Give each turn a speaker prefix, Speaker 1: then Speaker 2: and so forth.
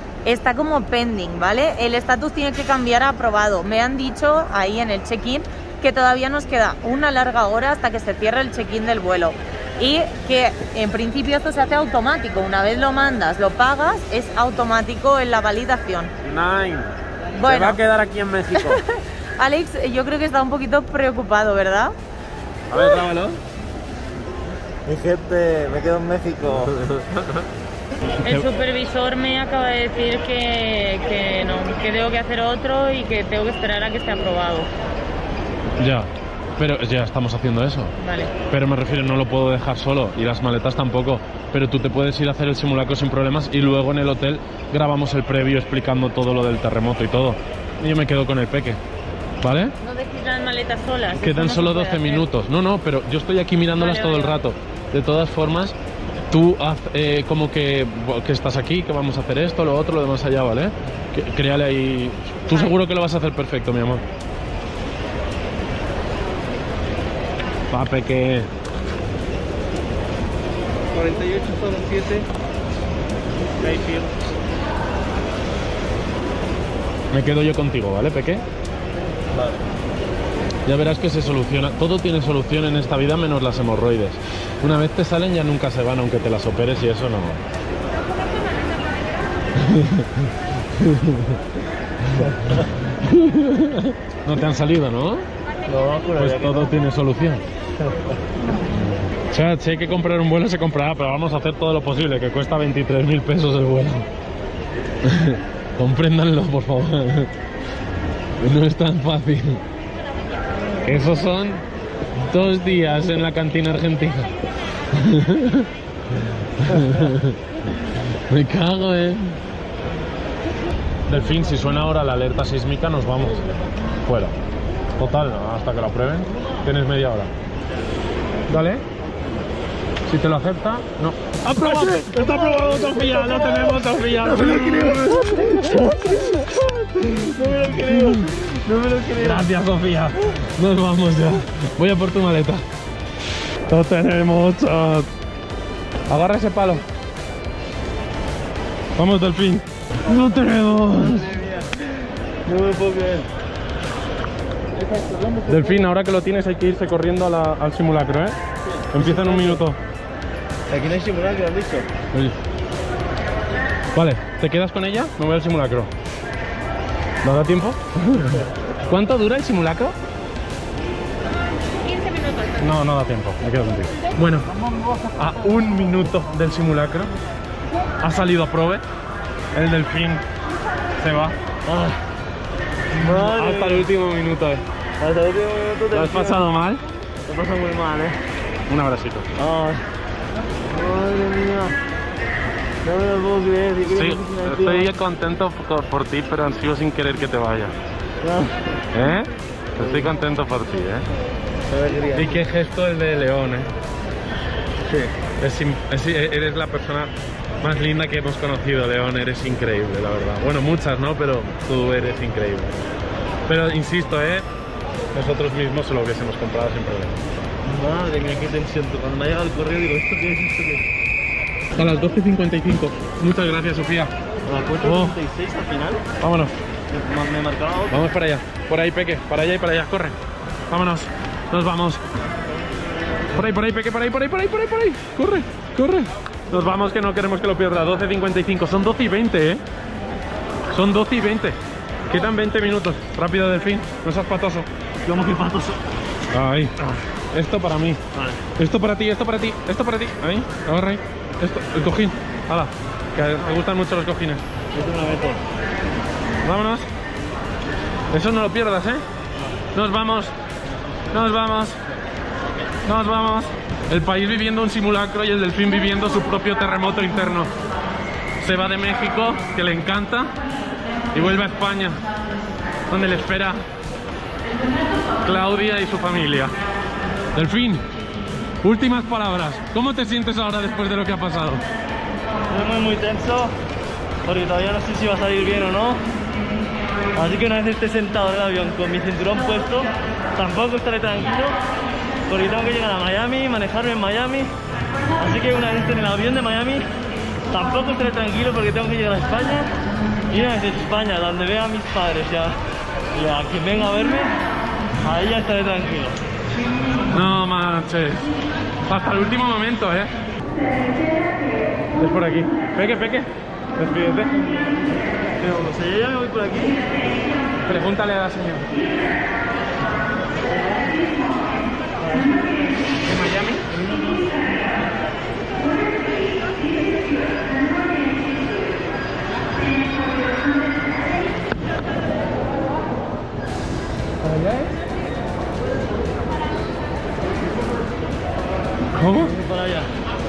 Speaker 1: Está como pending, ¿vale? El estatus tiene que cambiar a aprobado. Me han dicho ahí en el check-in que todavía nos queda una larga hora hasta que se cierre el check-in del vuelo. Y que en principio esto se hace automático. Una vez lo mandas, lo pagas, es automático en la validación.
Speaker 2: Nine. Se
Speaker 1: Bueno.
Speaker 2: va a quedar aquí en México.
Speaker 1: Alex, yo creo que está un poquito preocupado, ¿verdad?
Speaker 2: A ver, grábalo.
Speaker 3: Mi gente, me quedo en México.
Speaker 1: El supervisor me acaba de decir que, que no, que tengo que hacer otro y que tengo que esperar a que esté aprobado.
Speaker 2: Ya, pero ya estamos haciendo eso.
Speaker 1: Vale.
Speaker 2: Pero me refiero, no lo puedo dejar solo y las maletas tampoco. Pero tú te puedes ir a hacer el simulacro sin problemas y luego en el hotel grabamos el previo explicando todo lo del terremoto y todo. Y yo me quedo con el peque. ¿Vale?
Speaker 1: No dejes las maletas solas.
Speaker 2: Quedan solo 12 minutos. No, no, pero yo estoy aquí mirándolas
Speaker 1: Vale,
Speaker 2: todo el rato. De todas formas, tú haz eh, como que, que estás aquí, que vamos a hacer esto, lo otro, lo demás allá, ¿vale? Que- Créale ahí. Tú seguro que lo vas a hacer perfecto, mi amor. Pape, que
Speaker 3: 48 son 7.
Speaker 2: me quedo yo contigo, ¿vale, Peque?
Speaker 3: Vale.
Speaker 2: Ya verás que se soluciona. Todo tiene solución en esta vida menos las hemorroides. Una vez te salen ya nunca se van, aunque te las operes y eso no. No te han salido, ¿no?
Speaker 3: No,
Speaker 2: Pues todo
Speaker 3: no.
Speaker 2: tiene solución. O sea, si hay que comprar un vuelo, se comprará, pero vamos a hacer todo lo posible, que cuesta 23.000 pesos el vuelo. Compréndanlo, por favor. No es tan fácil. Esos son dos días en la cantina argentina. Me cago, eh. Delfín, si suena ahora la alerta sísmica, nos vamos. Fuera. Total, hasta que lo aprueben, tienes media hora. Dale. Si te lo acepta, no. ¡Aprobado! ¡Está aprobado, Sofía! ¡Lo tenemos, Sofía! ¡No me lo creo! ¡No me lo creo! ¡No me lo creo! Gracias, Sofía. Nos vamos ya. Voy a por tu maleta. Lo tenemos, chat. Agarra ese palo. Vamos, Delfín. ¡Lo tenemos!
Speaker 3: No me puedo creer.
Speaker 2: Delfín, ahora que lo tienes hay que irse corriendo a la- al simulacro, ¿eh? Empieza en un minuto.
Speaker 3: Aquí no hay simulacro, ¿has visto?
Speaker 2: Oye. Vale, ¿te quedas con ella? Me voy al simulacro. ¿No da tiempo? ¿Cuánto dura el simulacro?
Speaker 1: 15 minutos.
Speaker 2: No, no da tiempo, me quedo contigo. Bueno, a un minuto del simulacro ha salido a prove. El delfín se va. Hasta el último minuto. eh.
Speaker 3: Hasta el último minuto te
Speaker 2: ¿Lo has pasado mal?
Speaker 3: Te pasa muy mal, eh.
Speaker 2: Un abracito.
Speaker 3: Ay. Madre mía. No me si
Speaker 2: Sí, estoy contento por, por ti, pero sigo sin querer que te vayas.
Speaker 3: No,
Speaker 2: ¿Eh? Estoy contento por ti, ¿eh? Y qué gesto el de León, ¿eh?
Speaker 3: Sí.
Speaker 2: Es es- eres la persona más linda que hemos conocido, León. Eres increíble, la verdad. Bueno, muchas, ¿no? Pero tú eres increíble. Pero insisto, ¿eh? Nosotros mismos se lo hubiésemos comprado sin problema.
Speaker 3: Madre mía, qué tensión. Cuando me ha llegado el correo digo, ¿esto qué es? ¿Esto qué es?
Speaker 2: A las 12.55. Muchas gracias, Sofía.
Speaker 3: A las 4.36
Speaker 2: Oh.
Speaker 3: al final.
Speaker 2: Vámonos.
Speaker 3: Me, me.
Speaker 2: Vamos para allá. Por ahí, Peque. Para allá y para allá. Corre. Vámonos. Nos vamos. Por ahí, por ahí, Peque. Por ahí, por ahí, por ahí, por ahí, por ahí. Corre, corre. Nos vamos que no queremos que lo pierda. 12.55. Son 12 y 20, ¿eh? Son 12 y 20. Quedan 20 minutos. Rápido, Delfín. No seas patoso.
Speaker 3: Yo muy patoso.
Speaker 2: Ahí. Esto para mí.
Speaker 3: Vale.
Speaker 2: Esto para ti, esto para ti, esto para ti. Ahí, agarra ahí. Esto, el cojín. Hala. Que me gustan mucho los cojines.
Speaker 3: Esto.
Speaker 2: Vámonos. Eso no lo pierdas, ¿eh? Nos vamos. Nos vamos. Nos vamos. El país viviendo un simulacro y el delfín viviendo su propio terremoto interno. Se va de México, que le encanta, y vuelve a España, donde le espera Claudia y su familia. Delfín, últimas palabras. ¿Cómo te sientes ahora después de lo que ha pasado?
Speaker 3: Estoy muy, muy tenso. Porque todavía no sé si va a salir bien o no. Así que una vez esté sentado en el avión con mi cinturón puesto, tampoco estaré tranquilo. Porque tengo que llegar a Miami, manejarme en Miami. Así que una vez esté en el avión de Miami, tampoco estaré tranquilo porque tengo que llegar a España. Y una vez en España, donde vea a mis padres ya, y a quien venga a verme, Ahí ya estaré tranquilo.
Speaker 2: No manches. Hasta el último momento, ¿eh? Es por aquí. Peque, peque. Despídete.
Speaker 3: Pero, sea, yo ya me voy por aquí.
Speaker 2: Pregúntale a la señora.